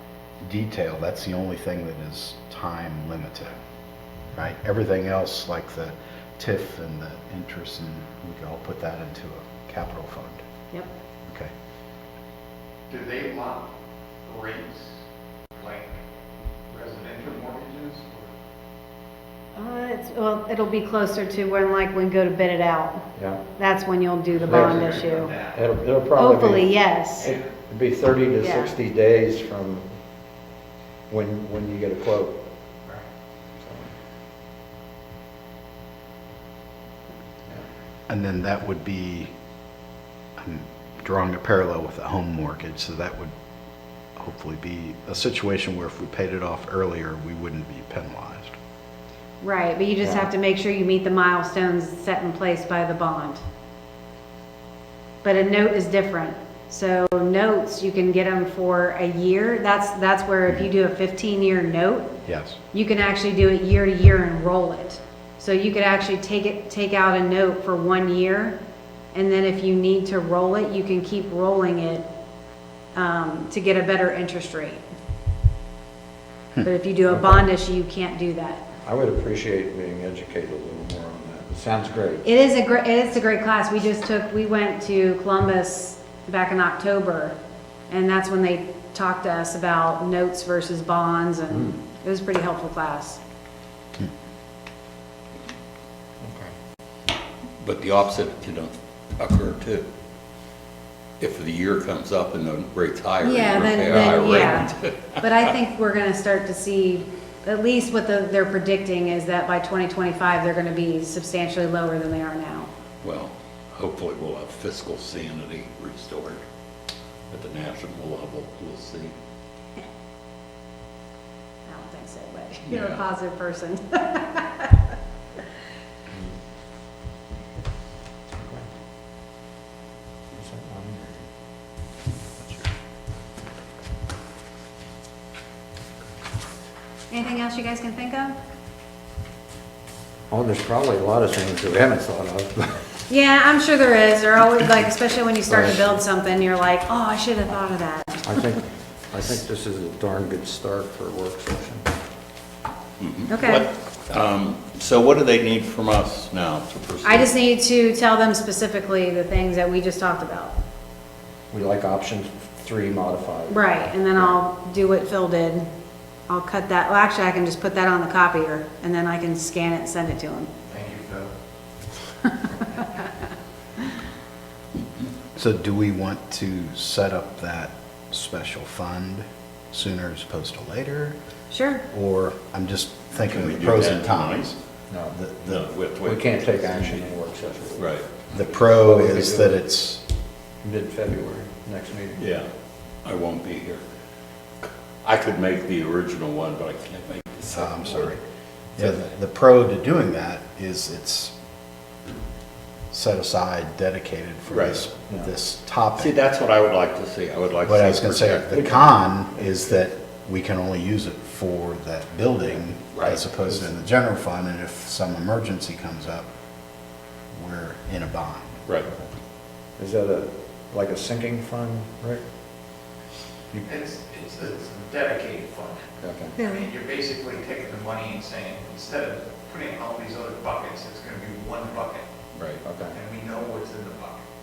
detail, that's the only thing that is time limited, right? Everything else, like the TIF and the interest, and we can all put that into a capital fund, Yep. okay? Do they want rates like residential mortgages? or- Uh, it's, well, it'll be closer to when like we go to bid it out. Yeah, That's when you'll do the bond Rates are issue. gonna come down. it'll, it'll probably Hopefully, be, yes. it'd be thirty to Yeah. sixty days from when, when you get a quote. Right. And then that would be, I'm drawing a parallel with a home mortgage, so that would hopefully be a situation where if we paid it off earlier, we wouldn't be penalized. Right, but you just Yeah. have to make sure you meet the milestones set in place by the bond. But a note is different. So notes, you can get them for a year. That's, that's where if you do a 15-year note, Yes. you can actually do it year to year and roll it. So you could actually take it, take out a note for one year, and then if you need to roll it, you can keep rolling it um, to get a better interest rate. But if you do a bond issue, you can't do that. I would appreciate being educated a little more on that. It sounds great. It is a great, it's a great class. We just took, we went to Columbus back in October, and that's when they talked to us about notes versus bonds, and it was a pretty helpful class. But the opposite can occur too. If the year comes up and the rate's higher. you're Yeah, gonna then, pay a then, higher yeah. rate. But I think we're gonna start to see, at least what the, they're predicting is that by twenty twenty-five, they're gonna be substantially lower than they are now. Well, hopefully we'll have fiscal sanity restored at the national level, we'll see. I don't think so, but you're a Yeah. positive person. Anything else you guys can think of? Oh, there's probably a lot of things that we haven't thought of. Yeah, I'm sure there is. They're always, like, especially when you start to Right. build something, you're like, oh, I should have thought of that. I think, I think this is a darn good start for a work session. Okay. Mm-hmm. What- um, So what do they need from us now to proceed? I just need to tell them specifically the things that we just talked about. We like option three modified. Right, and then I'll do what Phil did. I'll cut that, well, actually, I can just put that on the copier, and then I can scan it and send it to him. Thank you, Phil. So do we want to set up that special fund sooner as opposed to later? Sure. Or, I'm just thinking Can we the do pros that and cons. No, The, No, the, wait, we wait. can't take action in a work session. Right, the pro What would we is do? that it's, Mid-February, next meeting. yeah, I won't be here. I could make the original one, but I can't make the uh, second I'm one. sorry. Yeah, the- the pro to doing that is it's set aside, dedicated for Right. this, Yeah. this See, topic. that's what I would like to see, I would like to see. But I was gonna say, protected. the con is that we can only use it for that building Right. as opposed to in the general fund, and if some emergency comes up, we're in a bind. Right. Is that a, like a sinking fund, Rick? It's, it's it's a dedicated fund. Okay. I mean, you're basically taking the money and saying, instead of putting all these other buckets, it's gonna be one bucket, Right. Okay. and we know what's in the bucket.